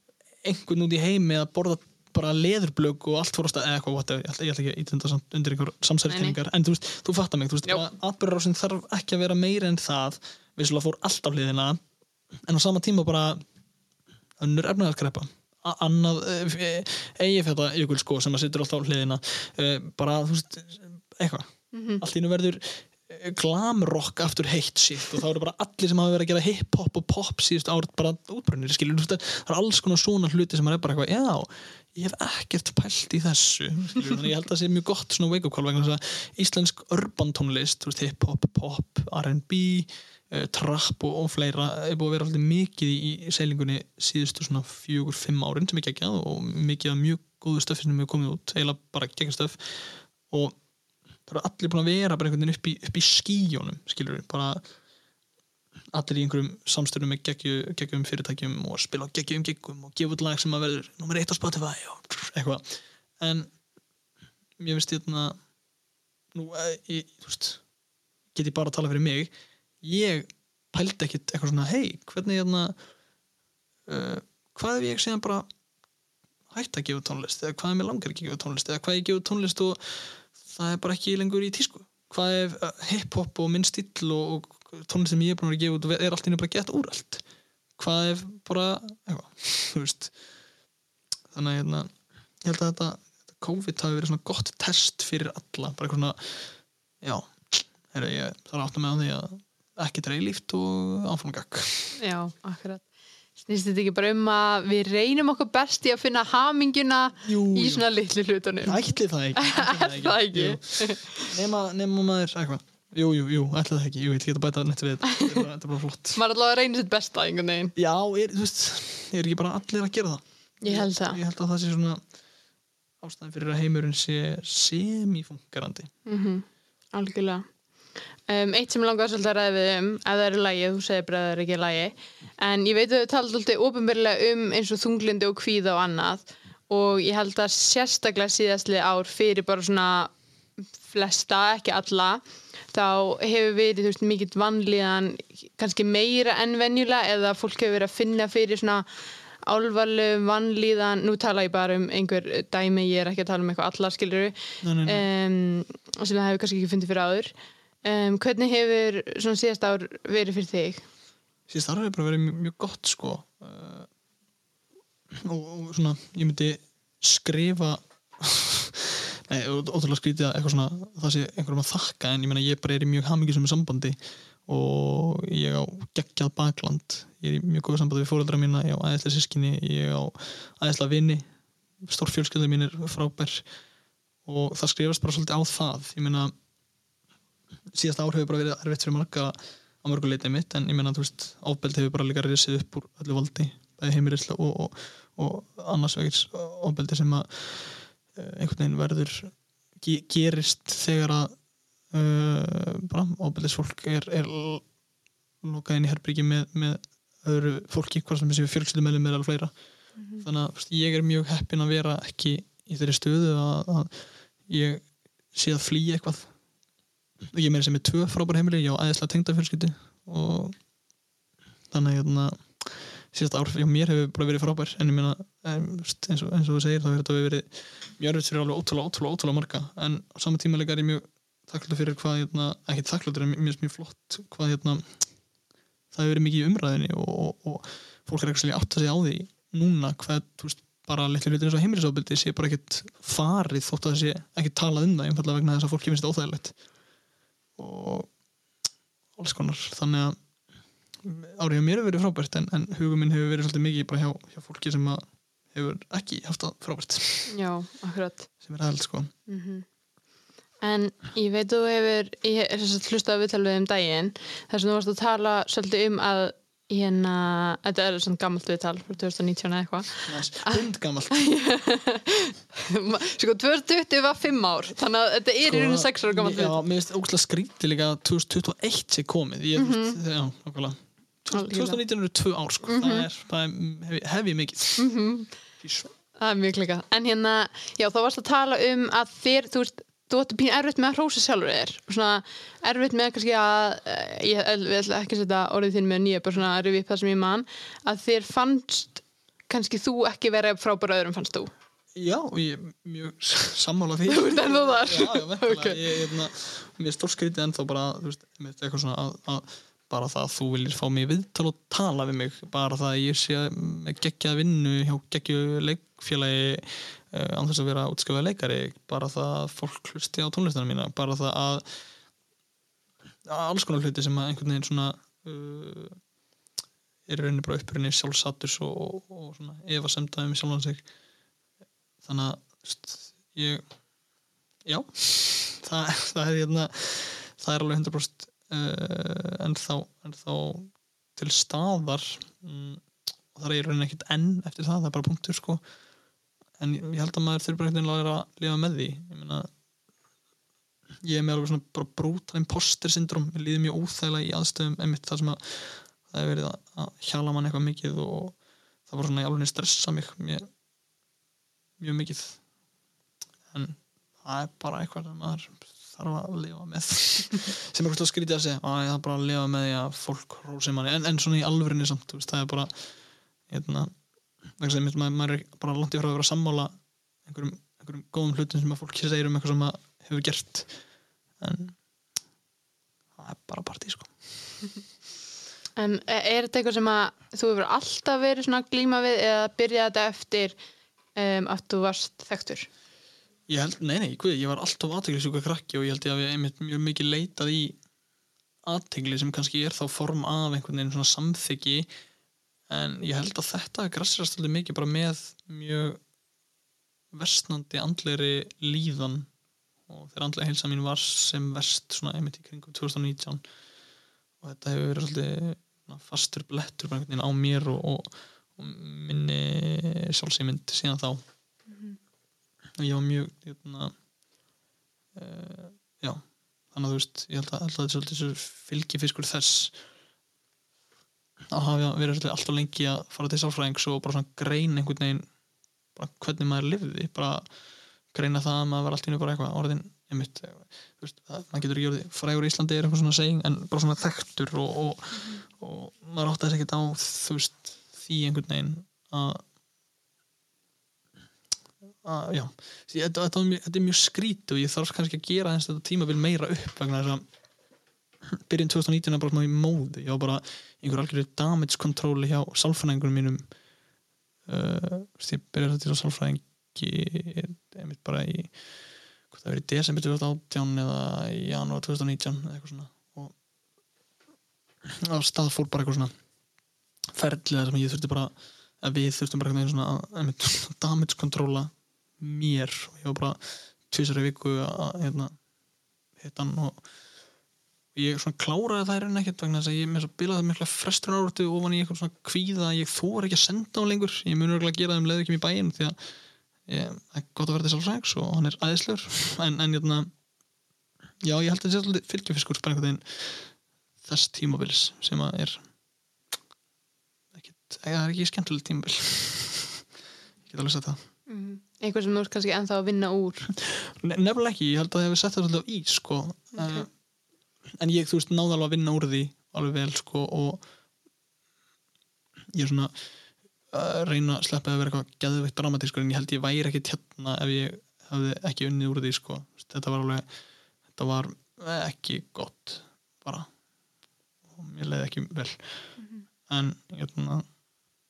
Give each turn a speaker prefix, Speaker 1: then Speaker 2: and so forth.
Speaker 1: einhvern út í heimi að borða bara leðurblögg og allt fór á stað eða eitthvað, whatever, ég ætla, ekki að ítlunda samt undir einhver samsæriskenningar, en þú veist, þú fattar mig þú veist,
Speaker 2: Jó.
Speaker 1: atbyrðarásin þarf ekki að vera meira en það, vissulega fór allt af hliðina en á sama tíma bara önnur efnaðarskrepa annað eigi þetta jökul sko sem að sittur alltaf á hliðina eh, bara, þú veist, eitthvað. Allt í nú verður eh, glamrock aftur heitt sítt og þá eru bara allir sem hafa verið að gera hip-hop og pop síðust árið bara útbrunir skilur, þú veist, það er alls konar svona hluti sem er bara eitthvað, já, ég hef ekkert pælt í þessu, ég held að það sé mjög gott svona wake-up call vegna þess að íslensk urban tónlist, hip-hop, pop R&B, uh, trap og, og fleira, er búið að vera alltaf mikið í, í seilingunni síðustu svona fjögur, fimm árin sem er geggjað og mikið af mjög góðu stöfi sem hefur komið út, eiginlega bara geggjað stöf og það eru allir búin að vera bara einhvern veginn upp í, í skíjónum skilur við, bara allir í einhverjum samstöðum með geggjum, fyrirtækjum og spila geggjum geggum og gefa út lag sem að verður nummer eitt á Spotify og eitthvað. En ég veist ég nú, eh, ég, þú veist get ég bara að tala fyrir mig. Ég pældi ekkit eitthvað svona hei, hvernig hérna uh, hvað ef ég segja bara hætti að gefa tónlist? Eða hvað er mér langar að gefa tónlist? Eða hvað ég gefa tónlist og það er bara ekki lengur í tísku? Hvað ef uh, hip-hop og minn stíl og, og tónlist sem ég er búin að gefa út er allt inni bara gett úralt hvað ef bara eitthvað, þannig hérna, ég held að þetta, þetta COVID hafi verið svona gott test fyrir alla, bara eitthvað svona já, heyrðu, ég þarf átta mig á því að ekki dreiflíft og áframgak
Speaker 2: Já, akkurat. Snýst þetta ekki bara um að við reynum okkur best í að finna haminguna
Speaker 1: Jú,
Speaker 2: í svona litlu hlutunum?
Speaker 1: Ætli það ekki, ætli
Speaker 2: Er það ekki?
Speaker 1: Nema, nema maður eitthvað jú, jú, jú, ætli það ekki, jú, ég ætla ekki að bæta neitt við þetta. Þetta er bara- er flott.
Speaker 2: Maður er allavega að reyna sitt besta einhvern veginn.
Speaker 1: Já, er, þú veist, ég er ekki bara allir að gera það?
Speaker 2: Ég held það.
Speaker 1: Ég held að það sé svona ástæðan fyrir að heimurinn sé semifungerandi
Speaker 2: mm Algjörlega. Um, Eitt sem langar svolítið að ræða við um ef það eru lægi, þú segir bara að það er ekki lægi en ég veit að þau tala svolítið ofinbyrlega um eins og þunglindi og kvíða og annað. Og ég held að sérstaklega síðastli ár fyrir bara svona flesta, ekki alla þá hefur verið veist, mikill vannlíðan kannski meira en venjulega eða fólk hefur verið að finna fyrir svona álvarlegum vannlíðan nú tala ég bara um einhver dæmi ég er ekki að tala um eitthvað alla skiluru um, sem það hefur kannski ekki fundið fyrir áður. Um, hvernig hefur svona síðast ár verið fyrir þig?
Speaker 1: síðast þar er bara verið mjög, mjög gott sko. Uh, og, og svona ég myndi skrifa nei, ótrúlega skrítið að eitthvað svona það sé einhverjum að þakka en ég meina ég bara er í mjög hamingisum sambandi og ég á geggjað bakland. Ég er í mjög góða sambandi við fóreldra mína ég á aðeinslega sískinni, ég á aðeinslega vini stór fjölskylda mín er frábær og það skrifast bara svolítið á það. Ég meina síðasta ár hefur bara verið erfitt fyrir marga á mörgu leitið mitt en ég meina þú veist ofbeld hefur bara líka risið upp úr öllu valdi bæði heimirislega og, og, og annars vegis ofbeldi sem að einhvern veginn verður ge gerist þegar að uh, bara ofbeldisfólk er, er lokað inn í herbyrgi með, með öðru fólki, hvað sem þessi fjölskyldumælum er alveg fleira þannig að veist, ég er mjög heppin að vera ekki í þeirri stöðu að, að ég sé að flýja eitthvað. Og ég meira sem er tvö frábær heimili ég á aðeinslega tengda fjölskyldu og þannig að hérna, síðast ár hjá mér hefur bara verið frábær en ég meina veist, eins, og, eins og þú segir þá hefur þetta verið mjög örfitt fyrir alveg ótrúlega, ótrúlega, ótrúlega marga. En á sama tíma líka er ég mjög þakkláttur fyrir hvað, hérna, ekki þakkláttur en finnst mjög flott hvað hérna, það hefur verið mikið í umræðinni og, og, og fólk er ekki átt að segja á því núna hvað, þú veist, bara litlu hlutir eins og heimilisofbildi sé bara ekkert farið þótt að það sé ekki talað um það einfallega vegna þess að fólki finnst þetta óþægilegt. Og alls konar þannig að árið á mér hefur verið frábært en, en hugum minn hefur verið svolítið mikið bara hjá, hjá fólki sem hefur ekki haft það frábært
Speaker 2: Já, akkurat
Speaker 1: sem er aðeins sko
Speaker 2: mm En ég veit þú hefur, ég er þess að að viðtalið um daginn, þess að þú varst að tala svolítið um að hérna, þetta er svona gammalt viðtal frá 2019 eða eitthvað.
Speaker 1: Næs, hundgamalt
Speaker 2: Sko, 2020 var 5 ár, þannig að þetta er í rauninu 6 ára gammalt
Speaker 1: Já,
Speaker 2: viðtal.
Speaker 1: mér finnst ógæslega skrítið líka að 2021 sé komið ég, mm -hmm. já, okkurlega. 2019 eru tvö ár sko. það er, það er hef, hef ég mikið mm -hmm.
Speaker 2: Það er mjög klika. En hérna, já, þá varst að tala um að þér, þú veist, þú ætti pín erfitt með að hrósa sjálfur þér. Svona erfitt með kannski að, eh, ég ætla ekki að setja orðið þín með nýja, bara svona að rifja upp það sem ég man, að þér fannst kannski þú ekki vera frábæra öðrum fannst þú.
Speaker 1: Já, ég er mjög sammála því
Speaker 2: Þú ert ennþá þar?
Speaker 1: Já, já, verðilega
Speaker 2: Ok.
Speaker 1: ég, Mér er stór skrítið ennþá bara þú veist, eitthvað svona að, að bara það að þú viljir fá mig viðtal og tala við mig. Bara það að ég sé með geggjað vinnu hjá geggju leikfélagi uh, án þess að vera útskjöfað leikari. Bara það að fólk hlusti á tónlistina mína. Bara það að, að alls konar hluti sem að einhvern veginn svona uh, er í rauninni bara upprinni sjálfsaturs og, og, og svona efa semdaði með sjálfan sig. Þannig að ég já það, það er hérna það er alveg 100% uh, en þá, en þá til staðar. Mm, og það er í rauninni ekkert enn eftir það, það er bara punktur sko. En ég, ég held að maður veginn að læra að lifa með því. Ég meina ég er með alveg svona bara brútal imposter syndrom, ég líði mjög óþægilega í aðstöðum einmitt þar sem að það hefur verið að, að hjala mann eitthvað mikið og það var svona í alveg stressa mig mjög, mjög mikið. En það er bara eitthvað sem maður þarf að lifa með. Sem er eitthvað skrítið að segja. Að ég þarf bara að lifa með því að fólk rósi manni. En, en svona í alvörinni samt veist, það er bara hérna, vegna sem maður, er bara langt í frá að vera að sammála einhverjum, einhverjum góðum hlutum sem að fólk segir um eitthvað sem maður hefur gert. En það er bara partí sko.
Speaker 2: En e- er þetta eitthvað sem að þú hefur alltaf verið svona glíma við eða byrjaði þetta eftir um, að þú varst þekktur?
Speaker 1: Ég held, nei, nei, guð, ég var alltaf aðteglisjúka krakki og ég held ég að við einmitt mjög mikið leitað í aðtegli sem kannski er þá form af einhvern veginn svona samþyggi en ég held að þetta grassirast alltaf mikið bara með mjög versnandi andlegri líðan og þegar andlega heilsa mín var sem verst svona einmitt í kringum 2019 og þetta hefur verið svolítið fastur blettur á mér og, og, og minni sjálfsýmynd síðan þá ég var mjög hérna, uh, já þannig að þú veist, ég held að, svolítið þessu fylgifiskur þess að hafa verið alltaf lengi að fara til sálfræðings og bara svona greina einhvern veginn hvernig maður lifði bara greina það að maður var allt í einu bara eitthvað orðin einmitt, þú veist, það, maður getur ekki orðið frægur í Íslandi er eitthvað svona seging en bara svona þekktur og, og, og maður átti þess ekkert á þú veist, því einhvern veginn að að, já, því, þetta, þetta, þetta er mjög skrítið og ég þarf kannski að gera þess þetta tímabil meira upp vegna þess að byrjun 2019 er bara svona í móði. Ég var bara einhver algjörðu damage control hjá sálfræðingunum mínum. Uh, ég byrjaði þetta til á sálfræðingi einmitt bara í hvað það verið desember 2018 eða janúar 2019 eða eitthvað svona. Og á stað fór bara eitthvað svona ferðlega sem ég þurfti bara að við þurftum bara eitthvað svona að damage controla mér. Og ég var bara tvisar í viku að hérna, hitta hann og ég svona kláraði það rauninni ekkert vegna þess að ég með svo bilaði mikla frestun áratu ofan í eitthvað svona kvíða að ég þóra ekki að senda hann lengur. Ég mun örgulega að gera þeim leið ekki í bæinn því að það er gott að til sálfræðings og hann er æðislegur. En, en hérna já ég held að þetta svolítið fylgjufiskur þess tímabils sem að er ekkert, það er ekki skemmtilegt tímabil. Ég get alveg sagt það
Speaker 2: Mm. Eitthvað sem þú ert kannski ennþá að vinna úr.
Speaker 1: Ne nefnilega ekki, ég held að það hefur sett það svolítið á ís sko.
Speaker 2: Ok.
Speaker 1: uh, en ég þú veist náði alveg að vinna úr því alveg vel sko og ég er svona að reyna að sleppa að vera eitthvað geðveikt dramatískur en ég held ég væri ekki tjarna ef ég hefði ekki unnið úr því sko þetta var alveg þetta var ekki gott bara og mér leiði ekki vel en hérna